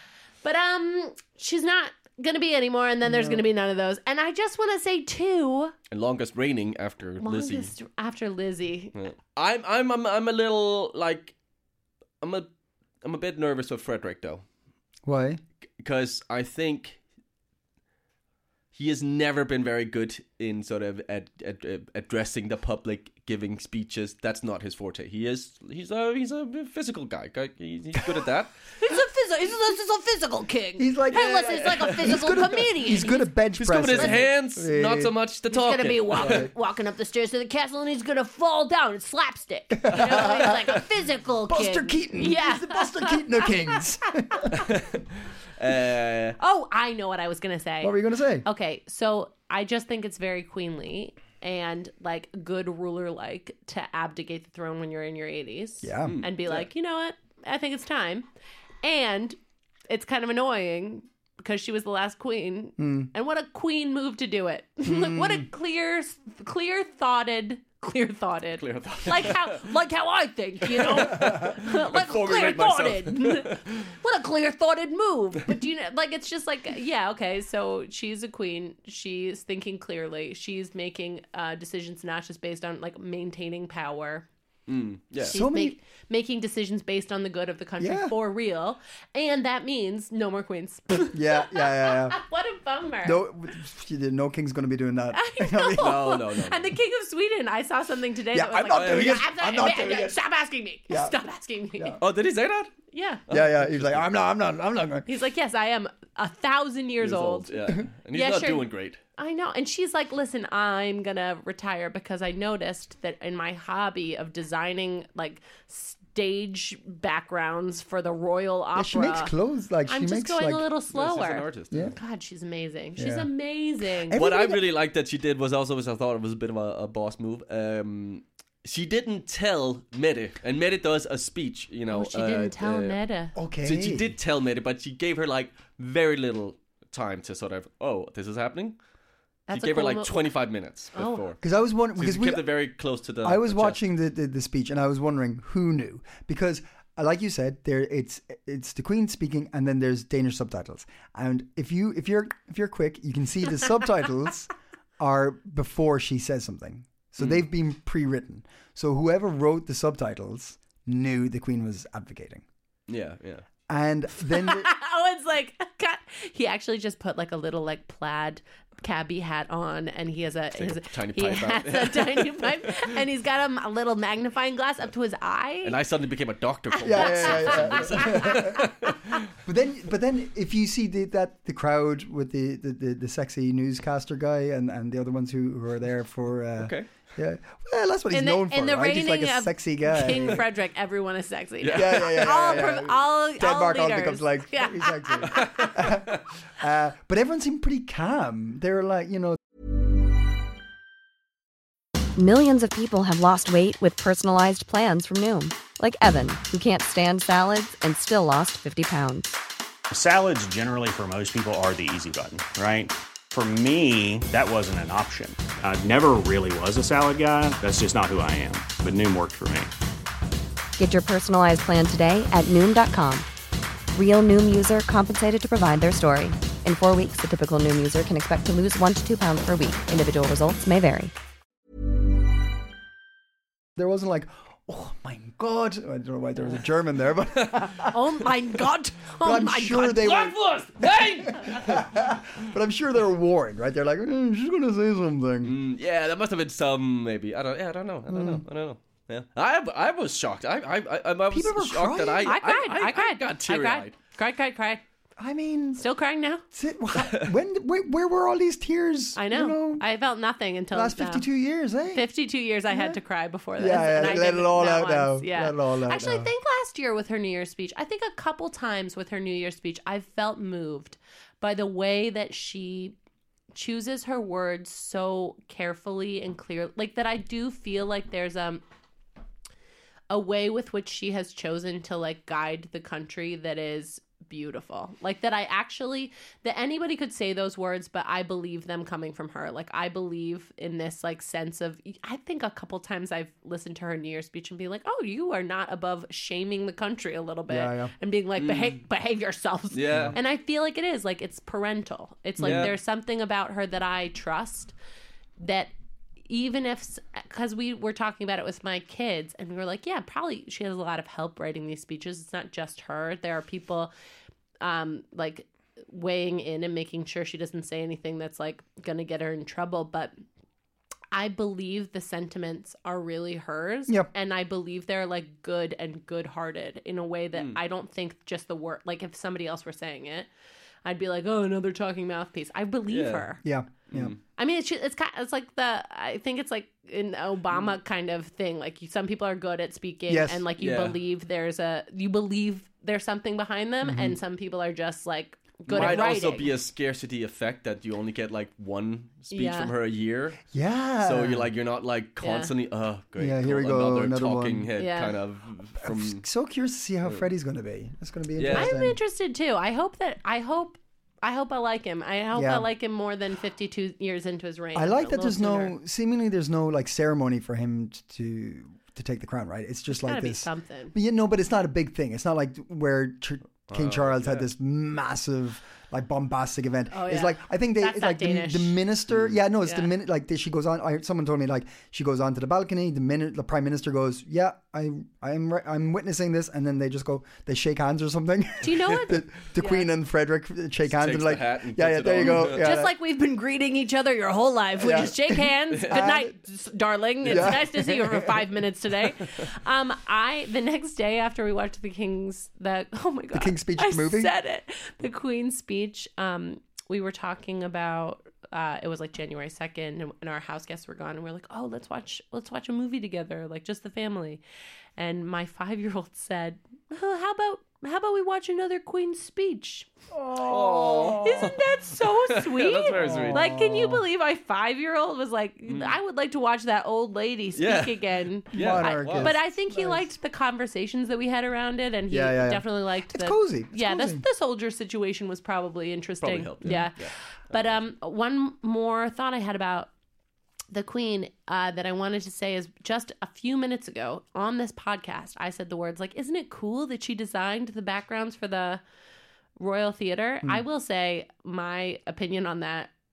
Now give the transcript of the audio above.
But um, she's not gonna be anymore, and then there's gonna be none of those. And I just want to say too, And longest reigning after Lizzie. longest after Lizzie. Yeah. I'm, I'm, I'm, I'm a little like, I'm a, I'm a bit nervous of Frederick though, why? because I think he has never been very good in sort of at, at, uh, addressing the public, giving speeches. That's not his forte. He is, he's a, he's a physical guy. Guy- He's, he's good at that. He's a physical. He's a, he's a physical king. He's like- Headless is like a physical comedian. He's good at bench He's pressing. good with his hands, not so much the He's talking. gonna be walking, walking up the stairs to the castle, and he's gonna fall down. It's slapstick. You know? He's like a physical Buster king. Keaton. Yeah. He's the Buster Keaton of kings. Uh, Oh, I know what I was gonna say. what were you going to say? Okay, so I just think it's very queenly and like good ruler like to abdicate the throne when you're in your 80s. Yeah. Mm, And be like, you know what? I think it's time. And it's kind of annoying because she was the last queen. And what a queen move to do it. like what a clear clear thoughted clear thoughted. Clear thoughted. Like how like how I think, you know? like clear formulate myself. thoughted. what a clear thoughted move. But do you know, like, it's just like, yeah, okay, so she's a queen. She's thinking clearly. She's making uh, decisions not just based on like maintaining power. yeah. She's So many- make- making decisions based on the good of the country Yeah. for real. And that means no more queens. Yeah, yeah, yeah, yeah. what a bummer. No, no king's going to be doing that. No. No, no, no, And the King of Sweden, I saw something today Yeah, that was I'm like, not doing "Yeah, it. I'm I'm not yeah, doing yeah, it." Stop asking me. Yeah. Stop asking me. Yeah. Oh, did he say that? yeah. Yeah, yeah. He's like, I'm not, I'm not, I'm not going. He's like, yes, I am a thousand years, old. Yeah. And he's Yeah, not sure. doing great. I know. And she's like, listen, I'm going to retire because I noticed that in my hobby of designing like stage backgrounds for the Royal Opera, She makes clothes like I'm she just makes going like. a little She's slower. an artist. Yeah. God, she's amazing. She's Yeah. amazing. Every- What I Everybody- really liked that she did was also, was I thought it was a bit of a, a boss move. Um, she didn't tell Mette, and Mette does a speech, you know. But Oh, she uh, didn't tell uh, Meta. Okay. So she did tell Mette, but she gave her like very little time to sort of, oh, this is happening. That's she a gave cool her like mo- 25 minutes Oh. before. Because I was wondering. Because Because she we, kept it very close to the. I was the chest. watching the, the the speech and I was wondering who knew because uh, like you said there it's it's the queen speaking and then there's Danish subtitles and if you if you're if you're quick you can see the subtitles are before she says something so Hmm. they've been pre-written so whoever wrote the subtitles knew the queen was advocating Yeah, yeah. and then the- oh, it's like God. he actually just put like a little like plaid cabbie hat on, and he has a, his, tiny he pipe out. has a tiny pipe, and he's got um, a little magnifying glass up to his eye. And I suddenly became a doctor. for yeah, once. yeah, yeah, yeah. but then, but then, if you see the, that the crowd with the, the, the, the sexy newscaster guy and, and the other ones who, who are there for uh, Okay. yeah, well, that's what he's in the, known for, in the right? He's reigning like a of sexy guy. King Frederick, everyone is sexy. now. yeah, yeah, yeah, all, yeah, pro- yeah. all, Denmark all all leaders. becomes like yeah. pretty sexy. uh, but everyone seemed pretty calm. They were like, you know, Millions of people have lost weight with personalized plans from Noom, like Evan, who can't stand salads and still lost 50 pounds. Salads, generally, for most people, are the easy button, right? For me, that wasn't an option. I never really was a salad guy. That's just not who I am. But Noom worked for me. Get your personalized plan today at Noom.com. Real Noom user compensated to provide their story. In four weeks, the typical Noom user can expect to lose one to two pounds per week. Individual results may vary. There wasn't like, oh my god. I don't know why there was a German there, but Oh my god! Oh I'm my sure god! they were. Bloodlust! Hey! But I'm sure they're warned, right? They're like, "Eh, she's gonna say something. Mm, yeah, that must have been some maybe. I don't. Yeah, I don't know. I don't Hmm. know. I don't know. Yeah, I I was shocked. I I I, I was People were shocked that I crying? I cried. I, cried. got I teary cried. eyed. Cried. Cried. Cried. I mean, Still crying now. sit- wha- when where, where were all these tears? I You know. know I felt nothing until last now. fifty-two years, eh? 52 years I had to cry before this. Yeah, yeah, and I let didn't it all not out now. once. Yeah. Let it all out Actually, now. I think last year with her New Year's speech, I think a couple times with her New Year's speech, I felt moved by the way that she chooses her words so carefully and clearly. Like that I do feel like there's um a way with which she has chosen to like guide the country that is beautiful. Like that I actually that anybody could say those words, but I believe them coming from her. Like I believe in this like sense of I think a couple times I've listened to her New Year's speech and be like, "Oh, you are not above shaming the country a little bit." Yeah, yeah. And being like, "Behave behave yourselves." Mm. Yeah. And I feel like it is like it's parental. It's like Yeah. there's something about her that I trust that even if because we were talking about it with my kids and we were like yeah probably she has a lot of help writing these speeches it's not just her there are people um like weighing in and making sure she doesn't say anything that's like gonna get her in trouble but i believe the sentiments are really hers Yep. and i believe they're like good and good hearted in a way that i don't think just the word like if somebody else were saying it i'd be like oh another talking mouthpiece i believe Yeah. her Yeah, yeah. Hmm. I mean, it's ju- it's kind it's like the I think it's like an Obama kind of thing. Like you, some people are good at speaking, Mm. Yes. and like you Yeah. believe there's a you believe there's something behind them, Mm-hmm. and some people are just like good Might at writing. also be a scarcity effect that you only get like one speech Yeah. Uh. from her a year. Yeah. So you're like you're not like constantly. Oh, great. Yeah, here we cool, go, Another, another talking one. head Yeah. kind of from. so curious to see how Freddie's gonna be. It's gonna be Hmm. Yeah. interesting. I'm interested too. I hope that I hope I hope I like him. I hope Yeah. I like him more than 52 years into his reign. I a like that little there's sooner. no seemingly there's no like ceremony for him t- to to take the crown, right? It's just like gotta be this something. But you know, but it's not a big thing. It's not like where Ch- Oh, King Charles had this massive like bombastic event. Oh, It's yeah. like I think they That's it's not like the, Danish. the minister. Yeah, no, it's the Yeah. minute like she goes on. I heard someone told me like she goes onto the balcony. The minute the prime minister goes, yeah, I I'm re- I'm witnessing this, and then they just go they shake hands or something. Do you know what? the the Yeah. Queen and Frederick shake hands takes and the like hat and yeah puts yeah it there you on. go yeah, Just like we've been greeting each other your whole life, we Yeah. just shake hands. Good night, s- darling. It's Yeah. nice to see you for five minutes today. Um, I the next day after we watched the King's the oh my god the King's Speech I movie? said it the Queen's speech. Um, we were talking about uh, it was like January second, and, and our house guests were gone, and we are like, oh, let's watch let's watch a movie together, like just the family. And my five year old said, oh, how about how about we watch another Queen's speech? Isn't that so sweet? that's very sweet. Mm. Like, can you believe my five year old was like, I would like to watch that old lady speak Yeah. again. Yeah. I- Monarch is but I think he liked the conversations that we had around it, and he Yeah, yeah, yeah. definitely liked. It's the, cozy. It's yeah, cozy. The, the soldier situation was probably interesting. Probably helped, Yeah. yeah. But um, one more thought I had about the Queen uh, that I wanted to say is just a few minutes ago on this podcast, I said the words like, "Isn't it cool that she designed the backgrounds for the Royal Theater?" I will say my opinion on that